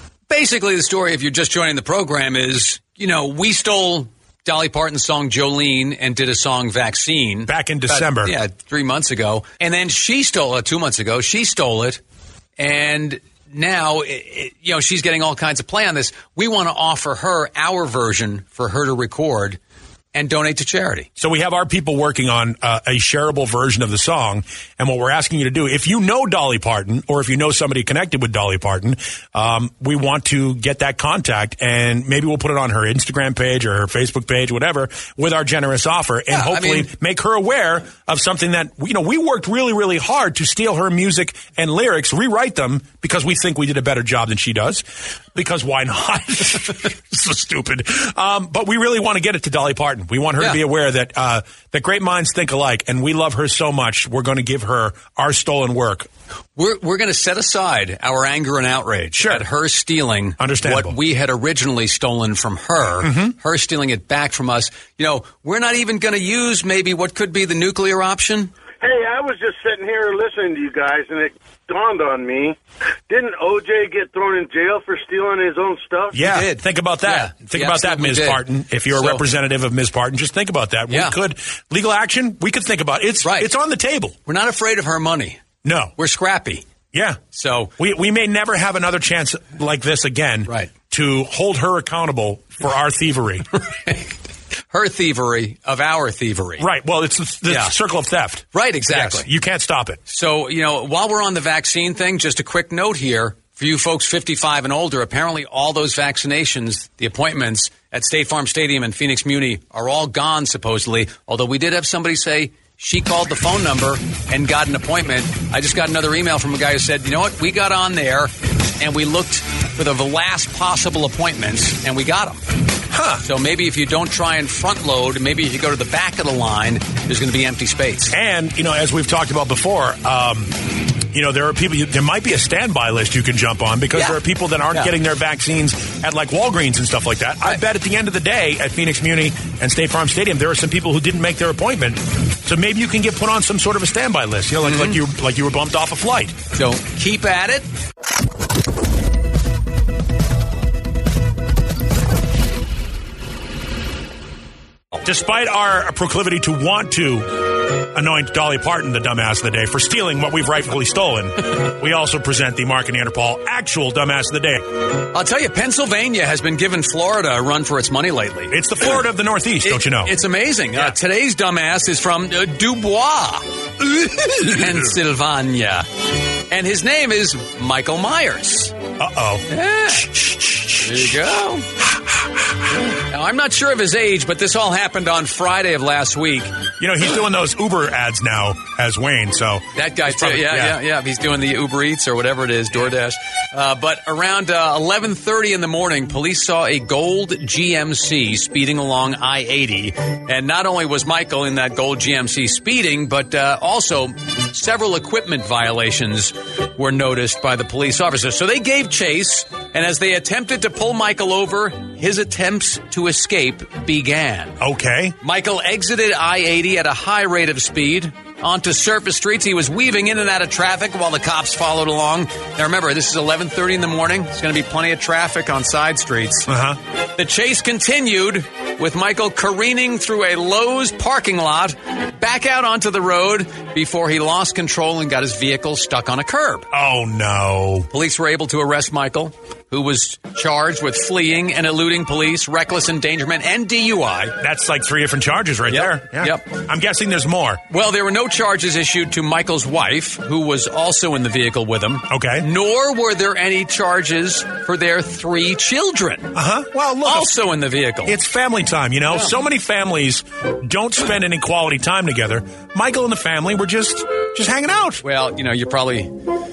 basically, the story, if you're just joining the program, is you know, we stole Dolly Parton's song Jolene and did a song Vaccine Back in about- December. yeah, three months ago. And then she stole it two months ago. She stole it. And now, it, it, you know, she's getting all kinds of play on this. We want to offer her our version for her to record and donate to charity. So we have our people working on uh, a shareable version of the song, and what we're asking you to do, if you know Dolly Parton or if you know somebody connected with Dolly Parton, um, we want to get that contact, and maybe we'll put it on her Instagram page or her Facebook page, whatever, with our generous offer, and I hopefully mean- make her aware of something that you know we worked really, really hard to steal her music and lyrics, rewrite them because we think we did a better job than she does. Because why not? so stupid. Um, but we really want to get it to Dolly Parton. We want her to Yeah. be aware that uh, that great minds think alike, and we love her so much. We're going to give her our stolen work. We're, we're going to set aside our anger and outrage Sure. at her stealing Understandable. Mm-hmm. what we had originally stolen from her, her stealing it back from us. You know, we're not even going to use maybe what could be the nuclear option. Hey, I was just sitting here listening to you guys, and it dawned on me. Didn't OJ get thrown in jail for stealing his own stuff? Yeah, did. think about that. Yeah, think he about that, absolutely Ms. did. Parton. If you're a So- representative of Ms. Parton, just think about that. Yeah. We could legal action. We could think about it. it's Right. it's on the table. We're not afraid of her money. No, We're scrappy. Yeah. So- we we may never have another chance like this again. Right. To hold her accountable for our thievery. Her thievery of our thievery. right. Well, it's the, the Yeah. circle of theft. Right, exactly. Yes, you can't stop it. So, you know, while we're on the vaccine thing, just a quick note here for you folks 55 and older. Apparently, all those vaccinations, the appointments at State Farm Stadium and Phoenix Muni are all gone, supposedly. Although we did have somebody say She called the phone number and got an appointment. I just got another email from a guy who said, you know what? We got on there and we looked for the last possible appointments and we got them. Huh. So maybe if you don't try and front load, maybe if you go to the back of the line, there's going to be empty space. And you know, as we've talked about before, um, you know there are people. There might be a standby list you can jump on because Yeah. there are people that aren't Yeah. getting their vaccines at like Walgreens and stuff like that. I Right. bet at the end of the day at Phoenix Muni and State Farm Stadium, there are some people who didn't make their appointment. So maybe you can get put on some sort of a standby list. You know, like Mm-hmm. like you like you were bumped off a flight. So keep at it. Despite our proclivity to want to anoint Dolly Parton the dumbass of the day for stealing what we've rightfully stolen, we also present the Mark and Neanderthal actual dumbass of the day. I'll tell you, Pennsylvania has been giving Florida a run for its money lately. It's the Florida of the Northeast, don't you know? It's amazing. Uh, today's dumbass is from uh, Dubois, Pennsylvania. And his name is Michael Myers. Uh oh. Yeah. There you go. Now, I'm not sure of his age, but this all happened on Friday of last week. You know he's doing those Uber ads now as Wayne. So That guy, He's probably- too. Yeah, yeah. yeah, yeah, He's doing the Uber Eats or whatever it is, DoorDash. Uh, but around uh, 11:30 in the morning, police saw a gold GMC speeding along I-80, and not only was Michael in that gold GMC speeding, but uh, also several equipment violations were noticed by the police officer. So they gave chase, and as they attempted to pull Michael over, his attempts to escape began. okay. Michael exited I 80 at a high rate of speed. Onto surface streets, he was weaving in and out of traffic while the cops followed along. Now remember, this is 11:30 in the morning. There's going to be plenty of traffic on side streets. Uh huh. The chase continued with Michael careening through a Lowe's parking lot, back out onto the road before he lost control and got his vehicle stuck on a curb. Oh no. Police were able to arrest Michael, who was charged with fleeing and eluding police, reckless endangerment, and DUI. That's like three different charges right Yep. there. Yep. I'm guessing there's more. Well, there were no charges issued to Michael's wife, who was also in the vehicle with him. Okay. Nor were there any charges for their three children, Uh huh. Well, look. also in the vehicle. It's family time, you know. So many families don't spend any quality time together. Michael and the family were just just hanging out. well, you know, you're probably